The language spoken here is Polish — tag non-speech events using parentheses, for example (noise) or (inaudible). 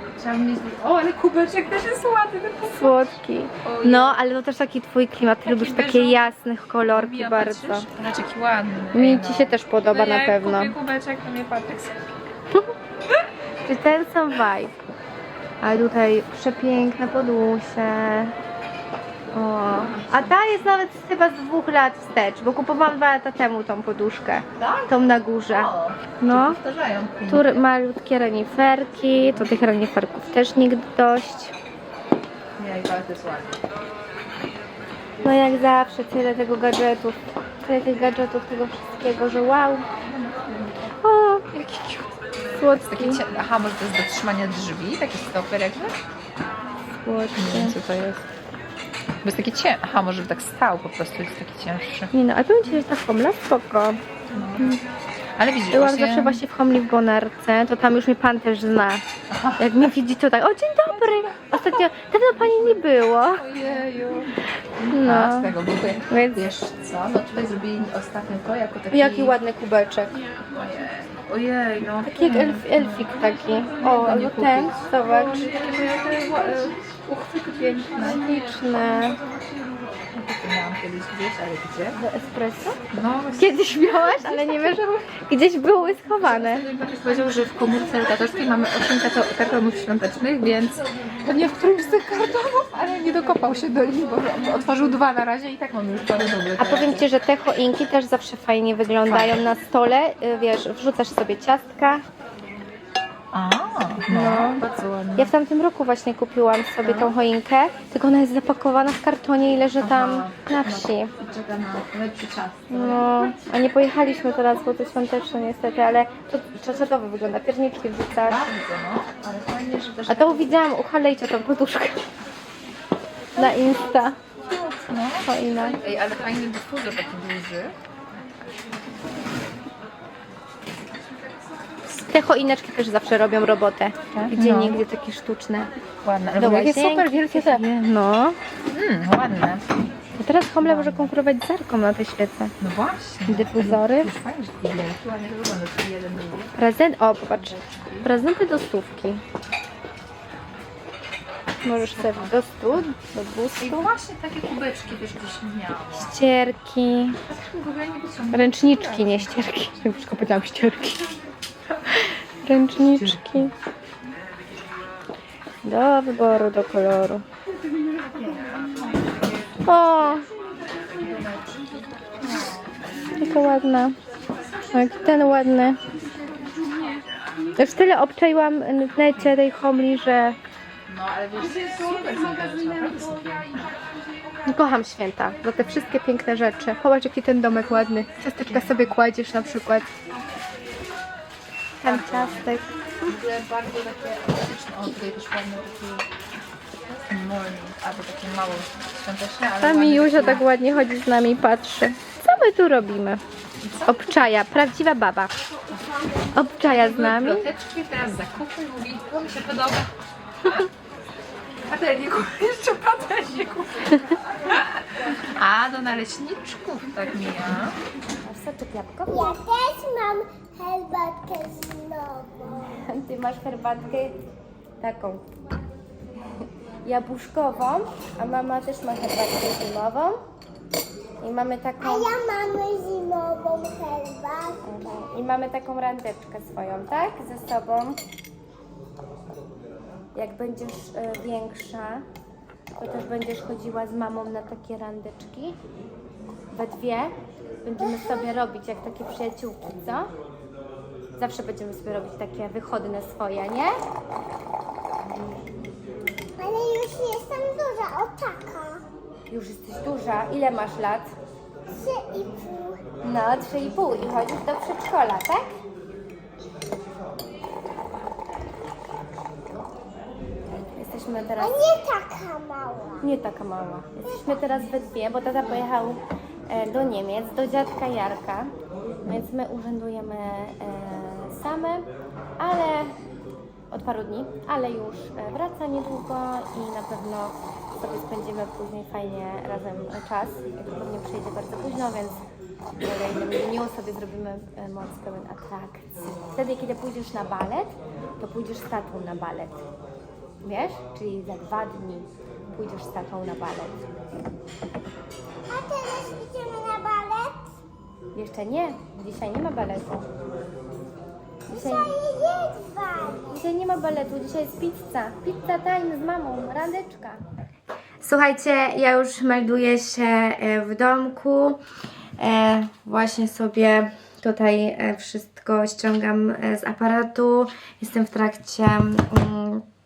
Trzeba mieć... O, ale kubeczek też jest ładny. słodki. No, ale to też taki twój klimat, ty Taki lubisz takie beżowy. jasne kolorki Mija, bardzo. patrzysz? Patrz jaki ładny. Mi Ej, ci się też podoba no na jak pewno. kupię kubeczek, to mnie Patryk Czy ten sam vibe? Ale tutaj przepiękne podłusie. O. A ta jest nawet chyba z dwóch lat wstecz, bo kupowałam dwa lata temu tą poduszkę. Tak? Tą na górze. O, No. powtarzają. Tu malutkie reniferki, to tych reniferków też nigdy dość. Nie, jest. No jak zawsze, tyle tego gadżetów. Tyle tych gadżetów, tego wszystkiego, że wow. O, jaki cute. Słodki. Takie cie... Aha, może to jest do trzymania drzwi? Taki stoper jakby? Nie wiem, co to jest. Bo jest taki cię... Aha, może by tak stał po prostu, jest taki cięższy. Nie no, ale powiem Ci, że ta homla spoko. Ale widzisz, Byłam właśnie... zawsze właśnie w Homli w Bonarce, to tam już mnie pan też zna. Jak mnie widzi, to tak, o dzień dobry. Ostatnio, dawno pani nie było. Ojeju. No. A, z tego byłby... Więc- Wiesz co, no tutaj zrobili ostatnio to jako taki... Jaki ładny kubeczek. Ojej, ojej no. Taki jak elf, elfik taki. O, albo ten, zobacz. Uchwyty piękne. Śliczne. Takie miałam kiedyś gdzieś, ale gdzie? Do espresso? No. Kiedyś miałaś, ale nie wiesz, gdzieś były schowane. Patryk powiedział, że w komórce edukatorskiej mamy 8 karto- kartonów świątecznych, więc pewnie w którymś z tych kartonów, ale nie dokopał się do nich, bo otworzył dwa na razie i tak mamy już parę dobrych. A powiem Ci, że te choinki też zawsze fajnie wyglądają na stole. Y, Wiesz, wrzucasz sobie ciastka. A, no, bardzo ładnie. Ja w tamtym roku właśnie kupiłam sobie tą choinkę, tylko ona jest zapakowana w kartonie i leży tam na wsi. Czeka na lepszy czas. No, a nie pojechaliśmy teraz, bo to świąteczne niestety, ale to czaszadowo wygląda. Pierniczki wrzucasz. Widzę, no, ale fajnie, że też A to widziałam u Halejcia tą poduszkę. Na Insta. no. Choina. Ej, ale fajny dyfuzor taki duży. Te choineczki też zawsze robią robotę. Gdzie No. nigdzie takie sztuczne. Ładne. Do Ale jakie łazienki super wielkie te. No. Mm, ładne. A teraz Homle może konkurować z Zarką na te świece. No właśnie. Dyfuzory. Prezent, o popatrz, prezenty do stówki. Możesz sobie do stu, do I dwustu. właśnie takie kubeczki też gdzieś miałam. Ścierki, ręczniczki, nie ścierki. (laughs) Już powiedziałam ścierki. Ręczniczki. Do wyboru, do koloru. O! Jaka ładna. Jaki ten ładny. Już tyle obczaiłam w necie tej homli, że No super kocham święta. Za te wszystkie piękne rzeczy. Popatrz jaki ten domek ładny. Ciasteczka sobie kładziesz na przykład. Tam ciastek. W ogóle bardzo takie klasyczne, o tutaj też ładne takie morning, albo takie mało świąteczne, ale Ta ładne Miuzia takie- tak ładnie chodzi z nami i patrzy. Co my tu robimy? Obczaja, prawdziwa baba. Obczaja z nami. Ploteczki, teraz zakupy, mówi, to mi się podoba. Patelniku, jeszcze patelniku. A, do naleśniczków tak mija. Ja też mam herbatkę zimową. (laughs) Ty masz herbatkę taką jabłuszkową, a mama też ma herbatkę zimową. I mamy A taką ja mamy zimową herbatkę. i mamy taką randeczkę swoją, tak? Ze sobą. Jak będziesz e, większa, To też będziesz chodziła z mamą na takie randeczki. We dwie. Będziemy sobie robić jak takie przyjaciółki, co? Zawsze będziemy sobie robić takie wychodne swoje, nie? Ale już jestem duża, o taka. Już jesteś duża. Ile masz lat? Trzy i pół. No, trzy i pół i chodzisz do przedszkola, tak? Jesteśmy A teraz... nie taka mała. Nie taka mała. Jesteśmy teraz we dwie, bo tata pojechał e, do Niemiec, do dziadka Jarka, więc my urzędujemy e, same, ale od paru dni, ale już e, wraca niedługo i na pewno sobie spędzimy później fajnie razem czas. Pewnie przyjdzie bardzo późno, więc innym dniu sobie zrobimy e, moc pełen atrakcji. Wtedy, kiedy pójdziesz na balet, to pójdziesz z tatą na balet. Wiesz? Czyli za dwa dni pójdziesz z tatą na balet. A teraz idziemy na balet? Jeszcze nie, dzisiaj nie ma baletu. Dzisiaj, Dzisiaj nie ma baletu, dzisiaj jest pizza. Pizza time z mamą, randeczka. Słuchajcie, ja już melduję się e, w domku. E, właśnie sobie tutaj e, wszystko ściągam z aparatu. Jestem w trakcie mm,